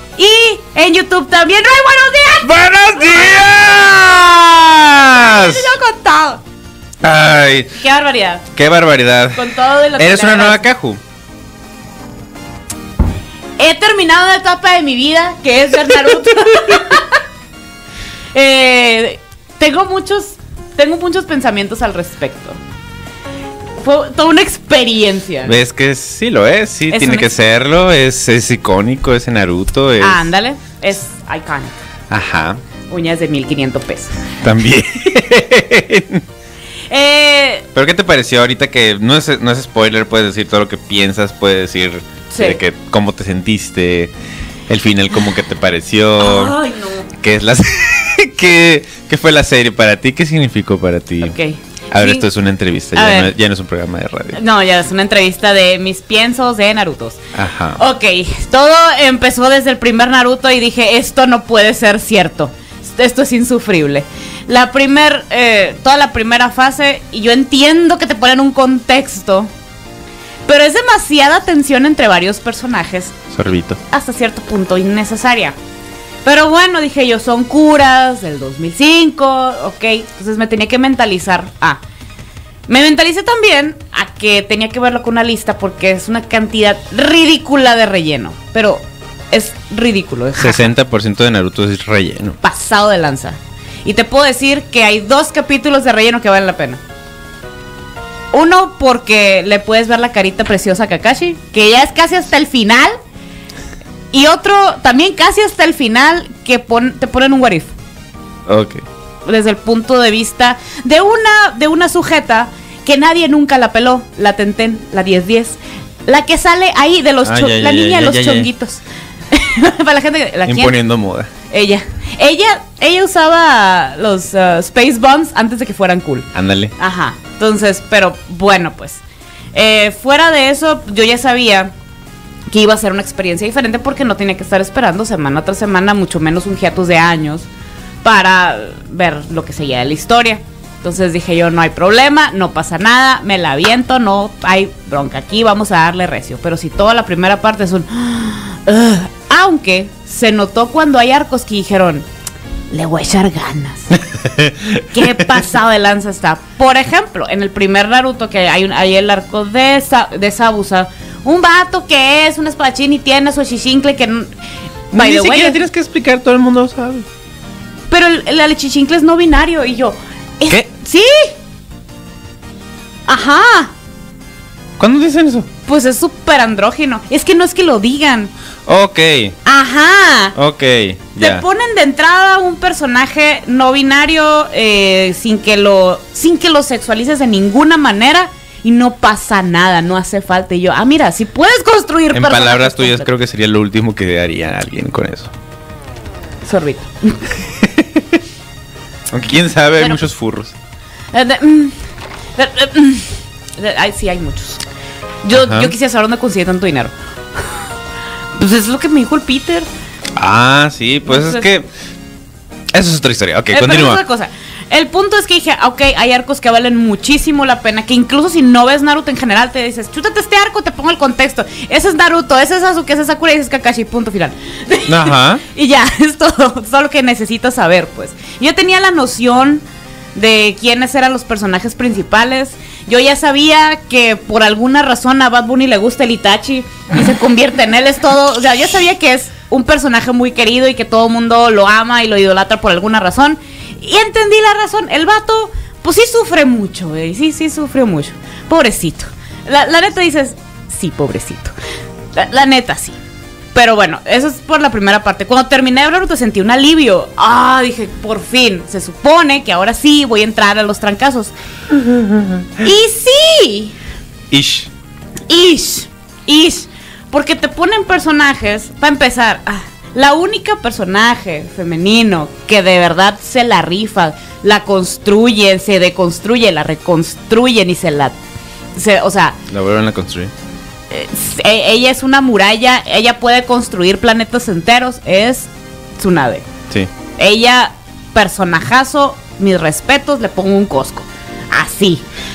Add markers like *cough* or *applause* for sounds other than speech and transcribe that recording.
y en YouTube también. ¡Roy, buenos días! ¡Buenos Ay, días! se lo he contado. Ay, ¡Qué barbaridad! qué barbaridad. Con todo y lo que Eres le una nueva agarras. caju. He terminado una etapa de mi vida que es ver Naruto. Eh, tengo muchos, tengo muchos pensamientos al respecto. Fue toda una experiencia. Ves que sí lo es, sí, Es tiene una- que serlo, es, es icónico ese Naruto, es... Ah, ándale, es iconic. Ajá, Uñas de 1500 pesos. *laughs* también. Eh, Pero ¿qué te pareció ahorita que no es, no es spoiler, puedes decir todo lo que piensas, puedes decir Sí. de que, cómo te sentiste, el final cómo que te pareció, Ay, no. qué es la... *laughs* ¿Qué, qué fue la serie para ti? ¿Qué significó para ti? Ok. A ver, Sí. esto es una entrevista, A ya no, ver. es- ya no es un programa de radio. No, ya es una entrevista de mis piensos de Narutos. Ajá. Ok, todo empezó desde el primer Naruto y dije, esto no puede ser cierto. Esto es insufrible. La primer, eh, toda la primera fase, y yo entiendo que te ponen un contexto, pero es demasiada tensión entre varios personajes *laughs* Sorbito. hasta cierto punto innecesaria. Pero bueno, dije yo, son curas del 2005, ok, entonces me tenía que mentalizar a... Me mentalicé también a que tenía que verlo con una lista porque es una cantidad ridícula de relleno, pero es ridículo, es 60% de Naruto es relleno. pasado de lanza. Y te puedo decir que hay dos capítulos de relleno que valen la pena. Uno porque le puedes ver la carita preciosa a Kakashi, que ya es casi hasta el final. Y otro también casi hasta el final que pon- te ponen un warif Ok. desde el punto de vista de una de una sujeta que nadie nunca la peló, la Tenten, la 1010, la que sale ahí de los Ah, cho- ya, ya, la ya, niña ya, de los ya, ya. chonguitos. *laughs* Para la gente que la quién? Imponiendo moda. Ella. Ella, ella usaba los uh, Space Bombs antes de que fueran cool. Ándale. Ajá. Entonces, pero bueno, pues. Eh, fuera de eso, yo ya sabía que iba a ser una experiencia diferente porque no tenía que estar esperando semana tras semana, mucho menos un hiatus de años, para ver lo que seguía de la historia. Entonces dije yo, no hay problema, no pasa nada, me la aviento, no hay bronca aquí, vamos a darle recio. Pero si toda la primera parte es un... "Ugh", aunque se notó cuando hay arcos que dijeron, le voy a echar *laughs* ganas. Qué pasado de lanza está. Por ejemplo, en el primer Naruto que hay, un- hay el arco de, Sa- de Sabusa, un vato que es un espadachín y tiene su chichincle que... n- By Ni the way, siquiera tienes que explicar, todo el mundo sabe. pero el, el achichincle es no binario y yo... es- ¿Qué? Sí. Ajá. ¿Cuándo dicen eso? Pues es súper andrógino. Es que no es que lo digan. Ok, Ajá. ok, ya. Te ponen de entrada un personaje no binario eh, sin que lo sin que lo sexualices de ninguna manera y no pasa nada, no hace falta. Y yo, ah, mira, si puedes construir En personajes palabras tuyas creo completos. que sería lo último que haría alguien con eso. Sorbito. Aunque quién sabe, hay Bueno. muchos furros. Eh, de- mm, de- de- mm, de- *laughs* ay, sí, hay muchos. Yo, Ajá. yo quisiera saber dónde consigue tanto dinero. *laughs* Pues es lo que me dijo el Peter. Ah, sí, pues Entonces- es que... Eso es otra historia. Ok, Eh, pero es continúa. otra cosa. El punto es que dije, ok, hay arcos que valen muchísimo la pena, que incluso si no ves Naruto en general, te dices, chútate este arco, te pongo el contexto. Ese es Naruto, ese es Sasuke, ese es Sakura y ese es Kakashi, punto final. *laughs* Ajá. y ya, es todo, es todo lo que necesitas saber, pues. Yo tenía la noción de quiénes eran los personajes principales. Yo ya sabía que por alguna razón a Bad Bunny le gusta el Itachi y se convierte en él, es todo. O sea, yo sabía que es un personaje muy querido y que todo el mundo lo ama y lo idolatra por alguna razón. Y entendí la razón. El vato, pues sí sufre mucho, güey. Sí, sí sufrió mucho. Pobrecito. La, la neta dices, sí, pobrecito. La, la neta sí. Pero bueno, eso es por la primera parte. Cuando terminé de Naruto sentí un alivio. Ah, dije, por fin, se supone que ahora sí voy a entrar a los trancazos. y sí, Ish. Ish, ish, porque te ponen personajes, para empezar, ah, la única personaje femenino que de verdad se la rifa, la construyen, se deconstruye, la reconstruyen y se la... se- o sea, La vuelven a construir. eh, ella es una muralla, ella puede construir planetas enteros, es Tsunade. Sí. Ella, personajazo, mis respetos, le pongo un cosco. Así.